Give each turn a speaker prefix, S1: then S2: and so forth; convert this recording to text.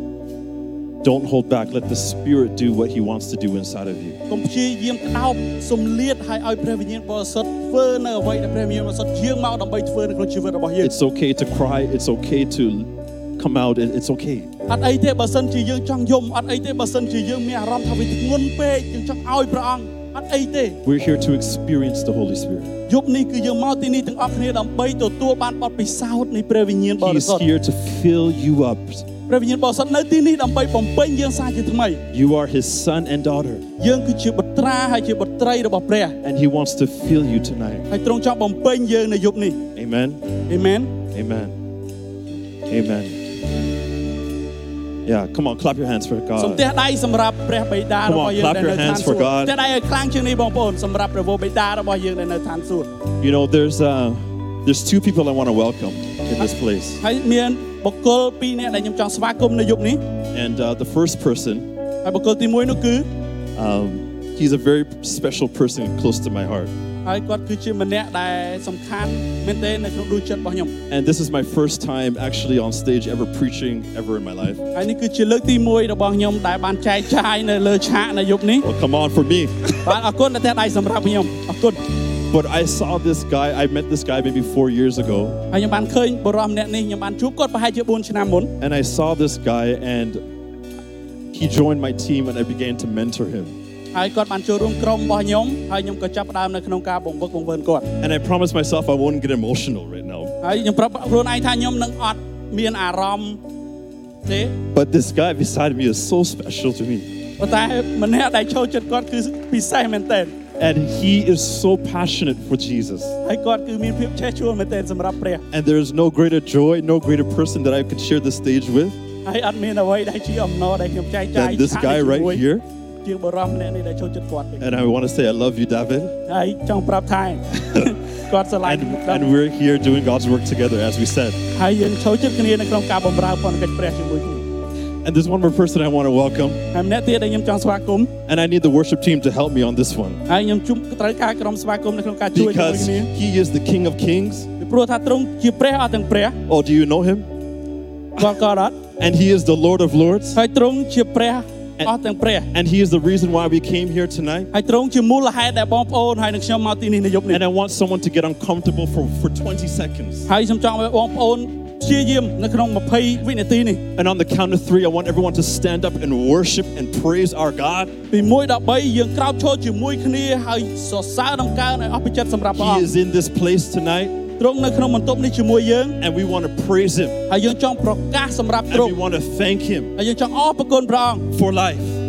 S1: Don't hold back. Let the Spirit do what He wants to do inside of you.
S2: កុំព្យាយាមក្តោបសូមលាតឲ្យឲ្យព្រះវិញ្ញាណបរិសុទ្ធធ្វើនៅអ្វីដែលព្រះវិញ្ញាណបរិសុទ្ធយាងមកដើម្បីធ្វើនៅក្នុងជីវិតរបស់យើង
S1: It's okay to cry. It's okay to come out. It- It's okay.
S2: អត់អីទេបើសិនជាយើងចង់យំអត់អីទេបើសិនជាយើងមានអារម្មណ៍ថាវាធ្ងន់ពេកយើងចង់ឲ្យព្រះអង្គអត់អីទេ
S1: We're here to experience the Holy Spirit.
S2: យប់នេះគឺយើងមកទីនេះទាំងអស់គ្នាដើម្បីទទួលបានបទពិសោធន៍នៃព្រះវិញ្ញាណប
S1: He
S2: រិ
S1: is
S2: សុទ្ធ
S1: here to fill you up.
S2: ព្រះវិញ្ញាណបរិសុទ្ធនៅទីនេះដើម្បីបំពេញយើងសារជាថ្មី
S1: You are His son and daughter,
S2: យើងគឺជាបត្រាហើយជាបត្រីរបស់ព្រះ
S1: and He wants to fill you tonight.
S2: ហើយទ្រង់ចង់បំពេញយើងនៅយប់នេះ
S1: Amen.
S2: អេមែន
S1: Amen. Amen. Yeah, come on, clap your hands for
S2: សូម
S1: God.
S2: ទះដៃសម្រាប់ព្រះបិតារបស់យើង
S1: clap
S2: ដែល
S1: your
S2: នៅឋាន
S1: hands
S2: សួ
S1: for
S2: គ៌
S1: God.
S2: ទះដៃឲ្យខ្លាំងជាងនេះបងប្អូនសម្រាប់ព្រះវរបិតារបស់យើងដែលនៅឋានសួគ៌
S1: You know, there's uh, there's two people I want to welcome in this place,
S2: ហើយមានបុគ្គលពីរនាក់ដែលខ្ញុំចង់ស្វាគមន៍នៅយប់នេះ
S1: and uh, the first person
S2: ហើយបុគ្គលទី1នោះគឺ
S1: Um, he's a very special person close to my heart.
S2: ហើយគាត់គឺជាម្នាក់ដែលសំខាន់មែនទែននៅក្នុងដួងចិត្តរបស់ខ្ញុំ
S1: And this is my first time actually on stage ever preaching ever in my life.
S2: ហើយនេះគឺជាលើកទី1របស់ខ្ញុំដែលបានចែកចាយនៅលើឆាកនៅយប់នេះ
S1: Well, come on for me.
S2: បាទអរគុណដែលទះដៃសម្រាប់ខ្ញុំអរគុណ
S1: But I saw this guy, I met this guy maybe four years ago,
S2: ហើយខ្ញុំបានឃើញបរិមម្នាក់នេះខ្ញុំបានជួបគាត់ប្រហែលជា4ឆ្នាំមុន
S1: and I saw this guy, and he joined my team, and I began to mentor him.
S2: ហើយគាត់បានចូលរួមក្រុមរបស់ខ្ញុំហើយខ្ញុំក៏ចាប់ផ្ដើមនៅក្នុងការបង្វឹកបង្វើនគាត់
S1: And I promised myself I won't get emotional right now.
S2: ហើយខ្ញុំប្រាប់ខ្លួនឯងថាខ្ញុំនឹងអត់មានអារម្មណ៍ទេ
S1: But this guy beside me is so special to me,
S2: ប៉ុន្តែម្នាក់ដែលចូលចិត្តគាត់គឺពិសេសមែនទែន
S1: and he is so passionate for Jesus.
S2: ហើយគាត់គឺមានភាពចេះជួលមែនទែនសម្រាប់ព្រះ
S1: And there's no greater joy, no greater person that I could share the stage with
S2: ហើយអត់មានអ្វីដែលជាអំណរដែលខ្ញុំចែកចាយ
S1: than this
S2: ឆាក
S1: guy
S2: នេះ
S1: right
S2: ជាមួយ
S1: here.
S2: ជាបរិមម្នាក់នេះដែលចូលចិត្តគាត់វិញ
S1: And I want to say I love you, David.
S2: ហើយចង់ប្រាប់ ថា គាត់ស្រឡាញ់
S1: And,
S2: ខ្ញុំដល់
S1: and we're here doing God's work together, as we said.
S2: ហើយយើងចូលចិត្តគ្នានៅក្នុងការបម្រើពន្ធកិច្ចព្រះជាមួយគ្នា
S1: And there's one more person I want to welcome.
S2: ហើយម្នាក់ទៀតដែលខ្ញុំចង់ស្វាគមន៍
S1: And I need the worship team to help me on this one.
S2: ហើយខ្ញុំជួបត្រូវការក្រុមស្វាគមន៍នៅក្នុងការជួយជាមួយ
S1: Because
S2: គ្នា
S1: he is the King of Kings.
S2: ពីព្រោះថាទ្រង់ជាព្រះអត់ទាំងព្រះ
S1: Oh, do you know him?
S2: គាត់ក៏អត់
S1: And he is the Lord of Lords.
S2: ហើយទ្រង់ជាព្រះអស់ទាំងព្រះ
S1: And he is the reason why we came here tonight.
S2: ហើយទ្រង់ជាមូលហេតុដែលបងប្អូនហើយនឹងខ្ញុំមកទីនេះនៅយប់នេះ
S1: And I want someone to get uncomfortable for, for 20 seconds.
S2: ហើយខ្ញុំចង់ឲ្យបងប្អូនព្យាយាមនៅក្នុង20វិនាទីនេះ
S1: And on the count of three, I want everyone to stand up and worship and praise our God.
S2: ពី1ដល់3យើងក្រោកឈរជាមួយគ្នាហើយសរសើរដំណើរឲ្យអស់ពីចិត្តសម្រាប់ព្រះអ
S1: He
S2: ង្គ
S1: is in this place tonight,
S2: ទ្រង់នៅក្នុងបន្ទប់នេះជាមួយយើង
S1: and we want to praise him.
S2: ហើយយើងចង់ប្រកាសសម្រាប់ទ្រ
S1: And
S2: ង់
S1: we want to thank him
S2: ហើយយើងចង់អរគុណព្រះអង្គ
S1: for life.